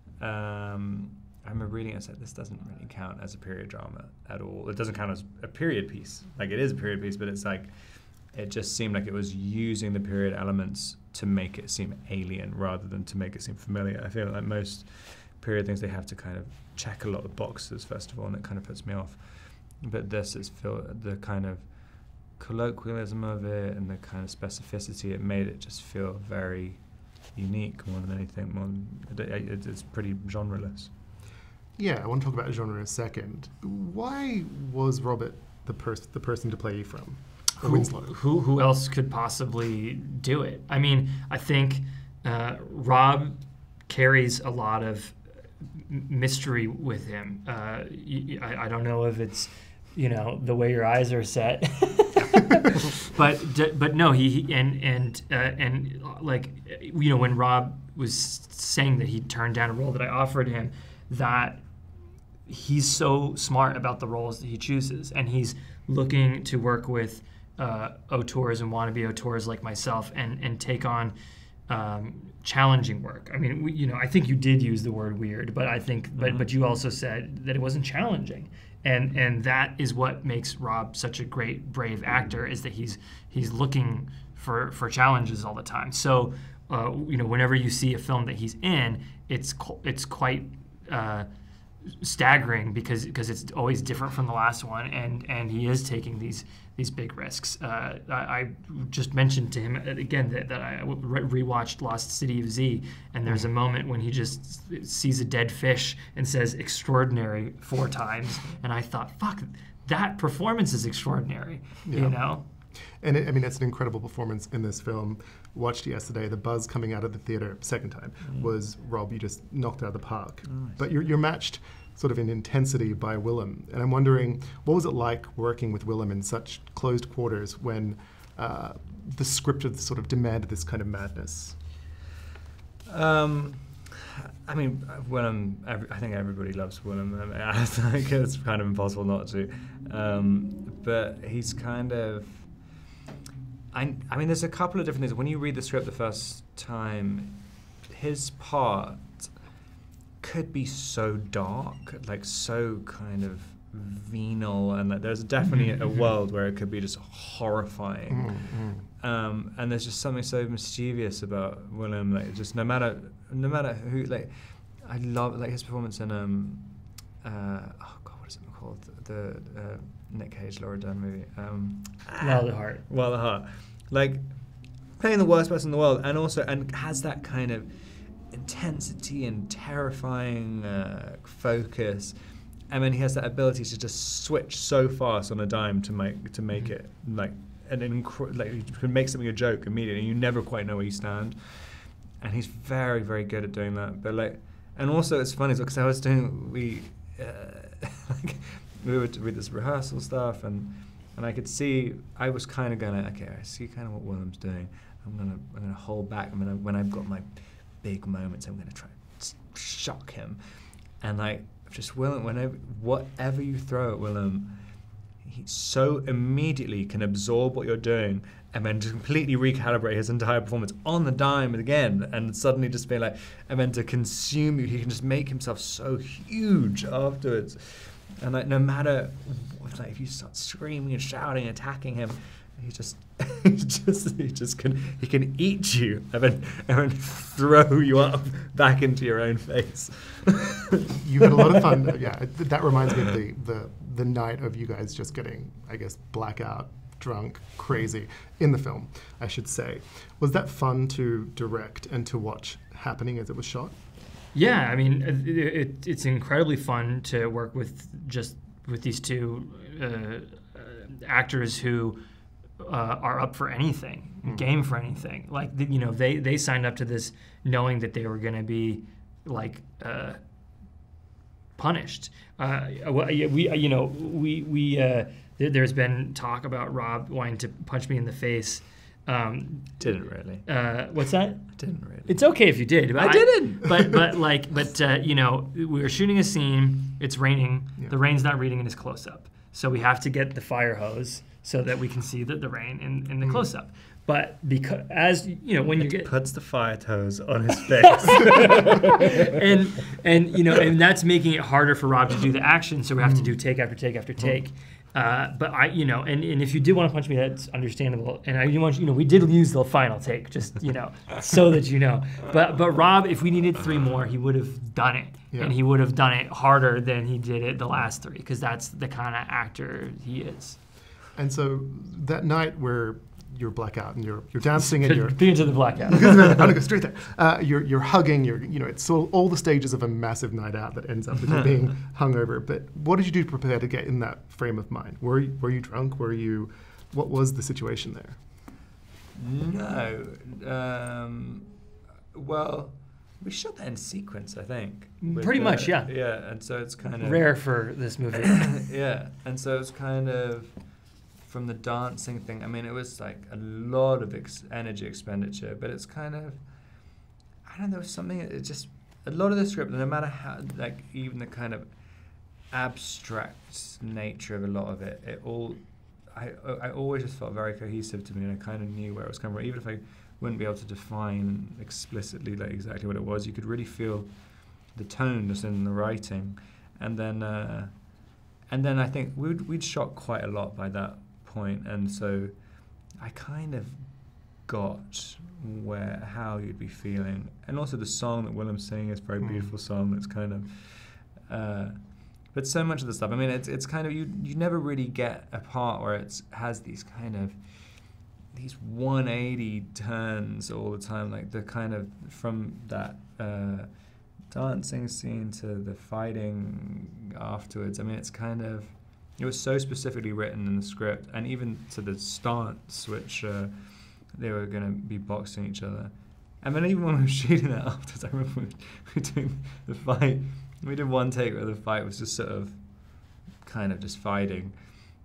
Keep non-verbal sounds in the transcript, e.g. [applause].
um, I remember reading it and said, this doesn't really count as a period drama at all. It doesn't count as a period piece. Like it is a period piece, but it's like, it just seemed like it was using the period elements to make it seem alien rather than to make it seem familiar. I feel like most period things, they have to kind of check a lot of boxes, first of all, and it kind of puts me off. But this is feel the kind of colloquialism of it and the kind of specificity, it made it just feel very unique more than anything. More than, it, it, it's pretty genreless. Yeah, I want to talk about genre in a second. Why was Robert the, pers- the person to play Ephraim? Or who, Winslow? who who else could possibly do it? I mean, I think uh, Rob carries a lot of m- mystery with him. Uh, I, I don't know if it's you know the way your eyes are set, [laughs] but but no, he, he and and uh, and like you know when Rob was saying that he turned down a role that I offered him, that he's so smart about the roles that he chooses, and he's looking to work with uh, auteurs and wannabe auteurs like myself, and and take on um, challenging work. I mean, we, you know, I think you did use the word weird, but I think, but but you also said that it wasn't challenging, and and that is what makes Rob such a great, brave actor is that he's he's looking for for challenges all the time. So. Uh, you know, whenever you see a film that he's in, it's co- it's quite uh, staggering because because it's always different from the last one, and and he is taking these these big risks. Uh, I, I just mentioned to him again that, that I re- rewatched Lost City of Z, and there's a moment when he just sees a dead fish and says "extraordinary" four times, and I thought, fuck, that performance is extraordinary. Yeah. You know. And it, I mean, it's an incredible performance in this film. Watched it yesterday. The buzz coming out of the theater, second time, was Rob, you just knocked out of the park. But you're, you're matched sort of in intensity by Willem. And I'm wondering, what was it like working with Willem in such closed quarters when uh, the script of sort of demanded this kind of madness? Um, I mean, Willem. Every, I think everybody loves Willem. I, [laughs] mean, I think it's kind of impossible not to. Um, but he's kind of. I, I mean, there's a couple of different things. When you read the script the first time, his part could be so dark, like so kind of venal and like there's definitely a [laughs] world where it could be just horrifying. Um, and there's just something so mischievous about Willem. Like just no matter no matter who like I love like his performance in um uh, oh god what is it called the uh, Nick Cage Laura Dern movie. Um Wild at Heart. Wild at Heart. Like playing the worst person in the world and also and has that kind of intensity and terrifying uh, focus and then he has that ability to just switch so fast on a dime to make to make it like an incre- like you can make something a joke immediately and you never quite know where you stand. And he's very very good at doing that but like and also it's funny because I was doing we uh, [laughs] like we were to with this rehearsal stuff and and I could see I was kind of going like, okay I see kind of what Willem's doing. I'm gonna I'm gonna hold back. I'm gonna when I've got my big moments I'm gonna try and shock him. And like just Willem whenever whatever you throw at Willem he so immediately can absorb what you're doing and then just completely recalibrate his entire performance on the dime again and suddenly just be like and then to consume you he can just make himself so huge afterwards and like no matter like if you start screaming and shouting attacking him he just [laughs] he just he just can he can eat you and then and then throw you up back into your own face [laughs] you had a lot of fun. [laughs] Yeah, that reminds me of the, the the night of you guys just getting, I guess, blackout, drunk, crazy in the film. I should say, was that fun to direct and to watch happening as it was shot? Yeah, I mean, it, it, it's incredibly fun to work with just with these two uh, uh, actors who uh, are up for anything, game for anything. Like the, you know, they they signed up to this knowing that they were going to be like uh, punished. Uh, well, yeah, we you know we we uh, there, there's been talk about Rob wanting to punch me in the face. Um, didn't really uh, what's that? [laughs] didn't really It's okay if you did. But I didn't. [laughs] But but like but uh, you know we were shooting a scene. It's raining. Yeah. The rain's not reading in his close up. So we have to get the fire hose so that we can see the, the rain in, in the close up. But because as you know when you get puts the fire hose on his [laughs] face and and you know and that's making it harder for Rob to do the action. So we have to do take after take after take. Uh, but I, you know, and, and if you did want to punch me, that's understandable. And I didn't want you, you know, we did use the final take, just you know, [laughs] so that you know. But but Rob, if we needed three more, he would have done it, Yeah. and he would have done it harder than he did it the last three, because that's the kind of actor he is. And so that night where you're blackout and you're you're dancing and you're Be into the blackout. [laughs] I'm gonna go straight there. Uh, you're you're hugging. You're you know it's all, all the stages of a massive night out that ends up with you being [laughs] hungover. But what did you do to prepare to get in that frame of mind? Were you, were you drunk? Were you? What was the situation there? No. Um, well, we shot that in sequence, I think. Pretty the- much, yeah. Yeah, and so it's kind of Rare for this movie. [coughs] yeah, and so it's kind of from the dancing thing. I mean, it was like a lot of ex- energy expenditure, but it's kind of I don't know something. It just a lot of the script, no matter how like even the kind of abstract nature of a lot of it, it all I I always just felt very cohesive to me, and I kind of knew where it was coming from, even if I wouldn't be able to define explicitly like exactly what it was. You could really feel the tone just in the writing, and then. Uh, and then I think we'd, we'd shot quite a lot by that point, and so I kind of got where how you'd be feeling, and also the song that Willem's singing is a very Mm. beautiful song. That's kind of, uh, but so much of the stuff. I mean, it's it's kind of you you never really get a part where it has these kind of these 180 turns all the time, like the kind of from that. Uh, dancing scene to the fighting afterwards. I mean, it's kind of it was so specifically written in the script, and even to the stance, which uh, they were going to be boxing each other. And then even when we were [laughs] shooting that afterwards, I remember we [laughs] were doing the fight. We did one take where the fight was just sort of kind of just fighting,